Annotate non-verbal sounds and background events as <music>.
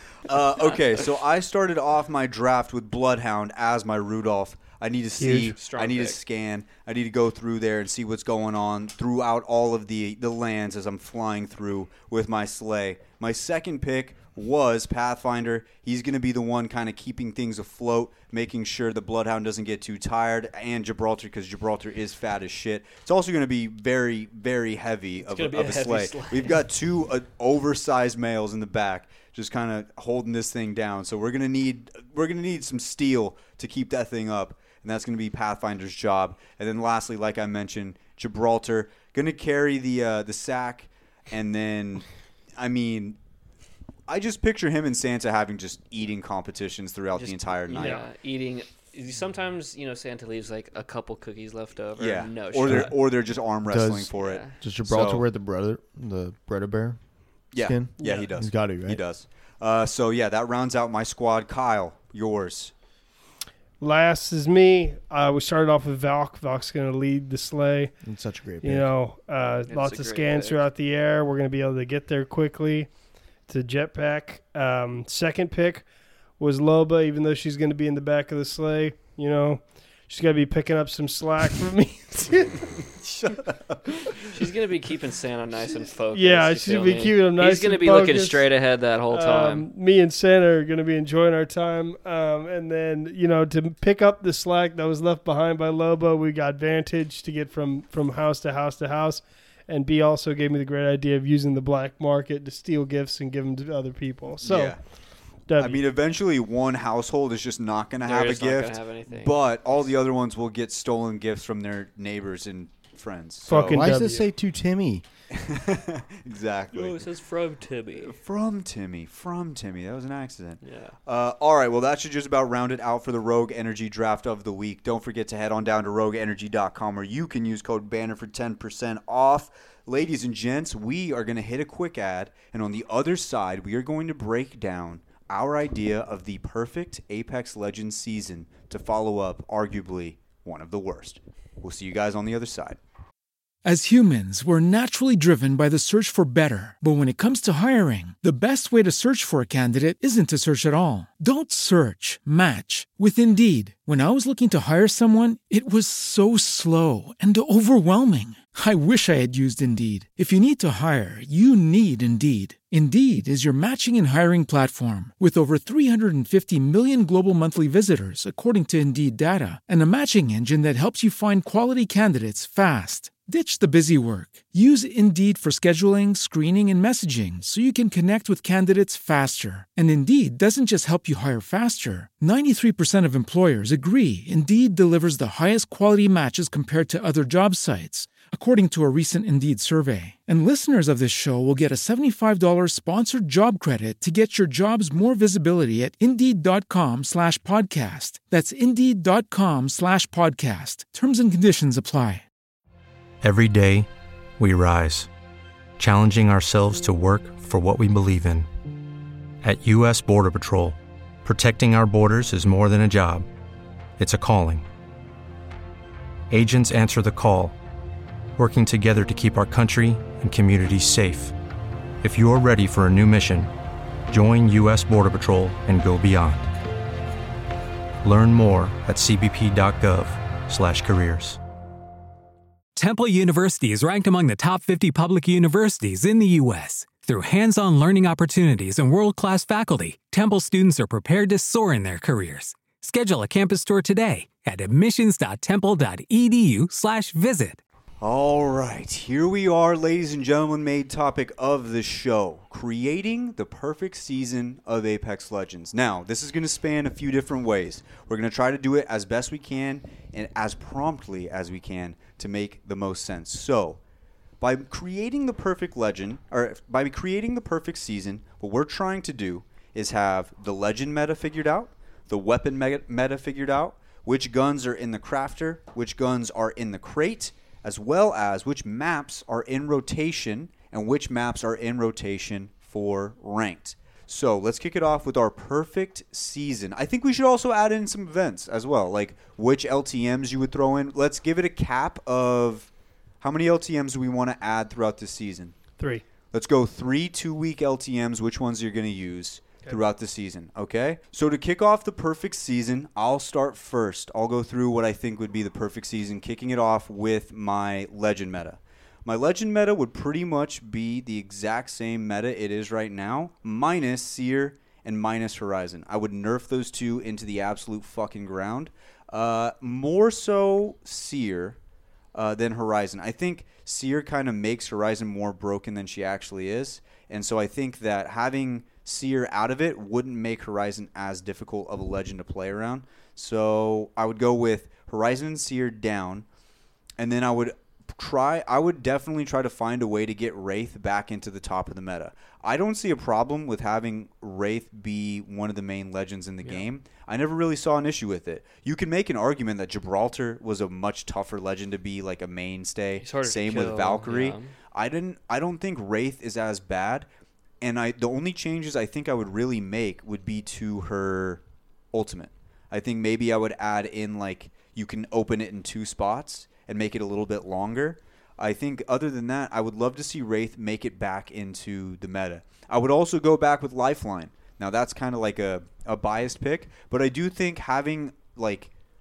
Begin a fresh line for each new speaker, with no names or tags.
Uh, okay, so I started off my draft with Bloodhound as my Rudolph. I need to see.
Huge. Strong
I need to
pick.
scan. I need to go through there and see what's going on throughout all of the the lands as I'm flying through with my sleigh. My second pick was Pathfinder. He's going to be the one kind of keeping things afloat, making sure the Bloodhound doesn't get too tired, and Gibraltar because Gibraltar is fat as shit. It's also going to be very, very heavy of,
gonna be
of
a
a,
heavy
sleigh.
sleigh.
We've got two uh, oversized males in the back, just kind of holding this thing down. So we're gonna need we're gonna need some steel to keep that thing up, and that's gonna be Pathfinder's job. And then lastly, like I mentioned, Gibraltar gonna carry the uh, the sack, and then I mean. I just picture him and Santa having just eating competitions throughout the entire night.
yeah, uh, eating. Sometimes you know Santa leaves like a couple cookies left over.
Yeah.
no
or they're
shot.
or they're just arm wrestling
Does-
for it.
Yeah.
Does Gibraltar
So-
wear the brother the brother bear?
Yeah.
skin?
Yeah,
Yeah.
he does.
He's gotta, right?
He does. Uh, so yeah, that rounds out my squad. Kyle, yours.
Last is me. Uh, we started off with Valk. Valk's going to lead the sleigh.
It's such a great
You
band.
know, uh, lots
a great
of scans
pick.
throughout the air. We're going to be able to get there quickly to jetpack. Um, second pick was Loba, even though she's going to be in the back of the sleigh. You know, she's going to be picking up some slack for me. <laughs>
She's gonna be keeping Santa nice and focused.
Yeah,
you
she's gonna
feel
be
me?
keeping him nice
He's gonna
and
be looking
focused.
straight ahead that whole time.
Um, me and Santa are going to be enjoying our time. Um, and then, you know, to pick up the slack that was left behind by Lobo, we got Vantage to get from, from house to house to house. And B also gave me the great idea of using the black market to steal gifts and give them to other people. So,
Yeah.
W.
I mean, eventually one household is just not going to
They're
have a
just not gonna
gift,
have anything.
but all the other ones will get stolen gifts from their neighbors and friends. So-
Fucking-
Why does it
W.
say to Timmy?
Oh,
exactly.
it says from Tibby.
From Timmy, from Timmy. That was an accident.
Yeah.
Uh, all right, well, that should just about round it out for the Rogue Energy Draft of the Week. Don't forget to head on down to rogueenergy.com where you can use code BANNER for 10% off. Ladies and gents, we are going to hit a quick ad, and on the other side, we are going to break down our idea of the perfect Apex Legends season to follow up, arguably, one of the worst. We'll see you guys on the other side.
As humans, we're naturally driven by the search for better. But when it comes to hiring, the best way to search for a candidate isn't to search at all. Don't search, match with Indeed. When I was looking to hire someone, it was so slow and overwhelming. I wish I had used Indeed. If you need to hire, you need Indeed. Indeed is your matching and hiring platform with over 350 million global monthly visitors, according to Indeed data, and a matching engine that helps you find quality candidates fast. Ditch the busy work. Use Indeed for scheduling, screening, and messaging so you can connect with candidates faster. And Indeed doesn't just help you hire faster. 93% of employers agree Indeed delivers the highest quality matches compared to other job sites, according to a recent Indeed survey. And listeners of this show will get a $75 sponsored job credit to get your jobs more visibility at Indeed.com slash podcast. That's Indeed.com slash podcast. Terms and conditions apply.
Every day, we rise, challenging ourselves to work for what we believe in. At U.S. Border Patrol, protecting our borders is more than a job, it's a calling. Agents answer the call, working together to keep our country and communities safe. If you're ready for a new mission, join U.S. Border Patrol and go beyond. Learn more at cbp.gov/careers.
Temple University is ranked among the top 50 public universities in the U.S. Through hands on learning opportunities and world class faculty, Temple students are prepared to soar in their careers. Schedule a campus tour today at E admissions.temple.edu/slash visit.
All right, here we are, ladies and gentlemen. Made topic of the show: creating the perfect season of Apex Legends. Now, this is going to span a few different ways. We're going to try to do it as best we can and as promptly as we can to make the most sense. So, by creating the perfect legend, or by creating the perfect season, what we're trying to do is have the legend meta figured out, the weapon mega- meta figured out, which guns are in the crafter, which guns are in the crate, as well as which maps are in rotation and which maps are in rotation for ranked. So let's kick it off with our perfect season. I think we should also add in some events as well, like which LTMs you would throw in. Let's give it a cap of how many LTMs do we want to add throughout this season?
three.
Let's go three two week LTMs, which ones you're going to use throughout the season, okay? So to kick off the perfect season, I'll start first. I'll go through what I think would be the perfect season, kicking it off with my legend meta. My legend meta would pretty much be the exact same meta it is right now, minus Seer and minus Horizon. I would nerf those two into the absolute fucking ground. Uh, more so Seer uh, than Horizon. I think Seer kind of makes Horizon more broken than she actually is, and so I think that having Seer out of it wouldn't make Horizon as difficult of a legend to play around. So I would go with Horizon and Seer down, and then I would try. I would definitely try to find a way to get Wraith back into the top of the meta. I don't see a problem with having Wraith be one of the main legends in the game. I never really saw an issue with it. You can make an argument that Gibraltar was a much tougher legend to be like a mainstay.
He's harder to
Same
kill,
with Valkyrie.
yeah.
I didn't. I don't think Wraith is as bad. And I, the only changes I think I would really make would be to her ultimate. I think maybe I would add in like you can open it in two spots and make it a little bit longer. I think other than that, I would love to see Wraith make it back into the meta. I would also go back with Lifeline. Now that's kind of like a, a biased pick, but I do think having like